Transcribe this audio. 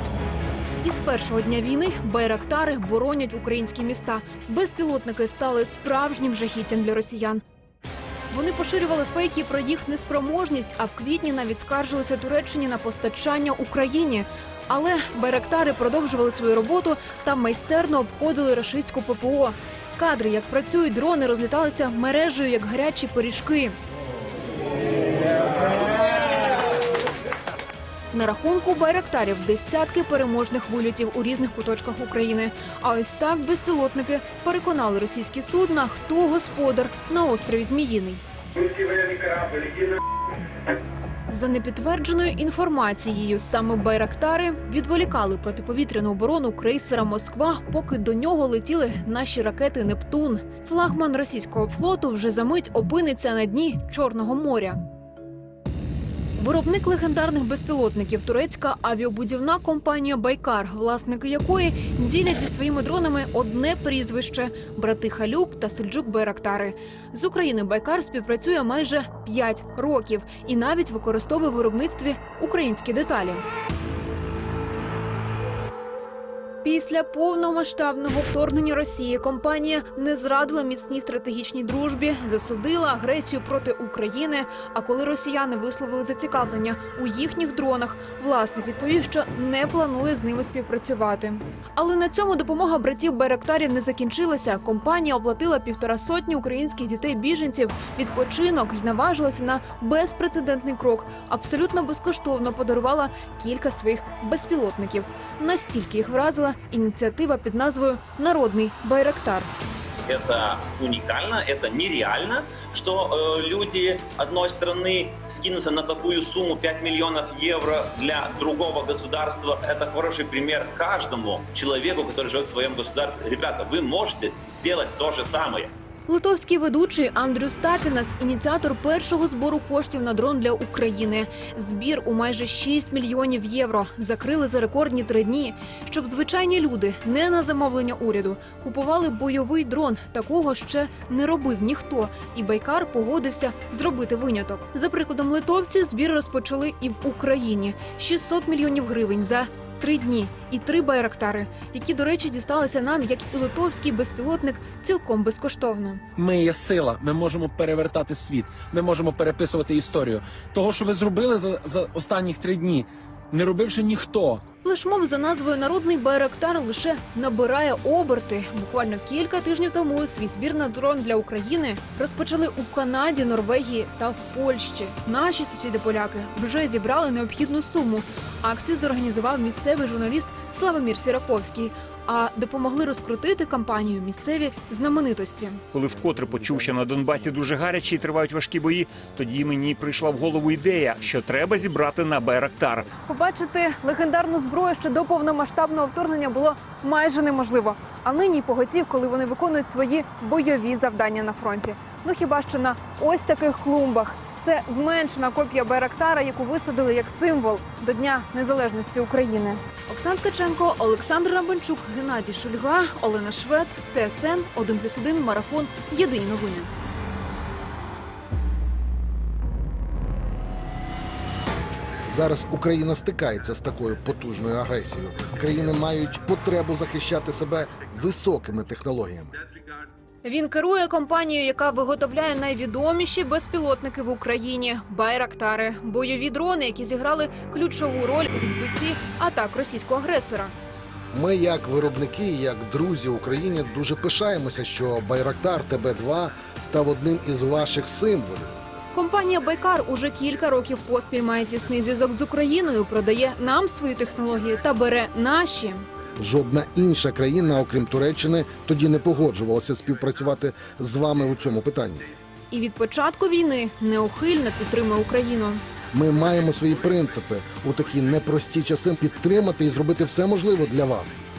Із першого дня війни байрактари боронять українські міста. Безпілотники стали справжнім жахіттям для росіян. Вони поширювали фейки про їх неспроможність, а в квітні навіть скаржилися Туреччині на постачання Україні. Але байрактари продовжували свою роботу та майстерно обходили рашистську ППО. Кадри, як працюють дрони, розліталися мережею, як гарячі пиріжки. На рахунку байрактарів десятки переможних вилітів у різних куточках України. А ось так безпілотники переконали російські судна, хто господар на острові Зміїний. За непідтвердженою інформацією, саме байрактари відволікали протиповітряну оборону крейсера Москва, поки до нього летіли наші ракети Нептун. Флагман російського флоту вже за мить опиниться на дні Чорного моря. Виробник легендарних безпілотників турецька авіабудівна компанія Байкар, власники якої ділять зі своїми дронами одне прізвище брати Халюб та Сельджук Байрактари. З України Байкар співпрацює майже 5 років і навіть використовує в виробництві українські деталі. Після повномасштабного вторгнення Росії компанія не зрадила міцній стратегічній дружбі, засудила агресію проти України. А коли росіяни висловили зацікавлення у їхніх дронах, власник відповів, що не планує з ними співпрацювати. Але на цьому допомога братів Байрактарів не закінчилася. Компанія оплатила півтора сотні українських дітей-біженців відпочинок і наважилася на безпрецедентний крок. Абсолютно безкоштовно подарувала кілька своїх безпілотників. Настільки їх вразила инициатива под названием «Народный Байрактар. это уникально, это нереально, что э, люди одной страны скинутся на такую сумму 5 миллионов евро для другого государства. Это хороший пример каждому человеку, который живет в своем государстве. Ребята, вы можете сделать то же самое. Литовський ведучий Андрю Стапінас – ініціатор першого збору коштів на дрон для України. Збір у майже 6 мільйонів євро закрили за рекордні три дні, щоб звичайні люди не на замовлення уряду купували бойовий дрон. Такого ще не робив ніхто. І Байкар погодився зробити виняток. За прикладом литовців, збір розпочали і в Україні 600 мільйонів гривень за. Три дні і три байрактари, які, до речі, дісталися нам, як і литовський безпілотник, цілком безкоштовно. Ми є сила, ми можемо перевертати світ, ми можемо переписувати історію. Того, що ви зробили за, за останніх три дні, не робивши ніхто. Флешмоб за назвою Народний Байрактар лише набирає оберти. Буквально кілька тижнів тому свій збір на дрон для України розпочали у Канаді, Норвегії та в Польщі. Наші сусіди поляки вже зібрали необхідну суму. Акцію зорганізував місцевий журналіст Славомір Сіраковський. А допомогли розкрутити кампанію місцеві знаменитості. Коли вкотре почув, що на Донбасі дуже гаряче і тривають важкі бої, тоді мені прийшла в голову ідея, що треба зібрати на Байрактар. Побачити легендарну зброю ще до повномасштабного вторгнення було майже неможливо. А нині поготів, коли вони виконують свої бойові завдання на фронті. Ну хіба що на ось таких клумбах. Це зменшена копія Байрактара, яку висадили як символ до Дня Незалежності України. Оксан Ткаченко, Олександр Рамбанчук, Геннадій Шульга, Олена Швед, ТСН 1+,1, Марафон. Єдині новини. Зараз Україна стикається з такою потужною агресією. Країни мають потребу захищати себе високими технологіями. Він керує компанією, яка виготовляє найвідоміші безпілотники в Україні Байрактари, бойові дрони, які зіграли ключову роль у відбитті атак російського агресора. Ми, як виробники, як друзі Україні, дуже пишаємося, що Байрактар ТБ-2 став одним із ваших символів. Компанія Байкар уже кілька років поспіль має тісний зв'язок з Україною, продає нам свої технології та бере наші. Жодна інша країна, окрім Туреччини, тоді не погоджувалася співпрацювати з вами у цьому питанні. І від початку війни неухильно підтримує Україну. Ми маємо свої принципи у такі непрості часи підтримати і зробити все можливе для вас.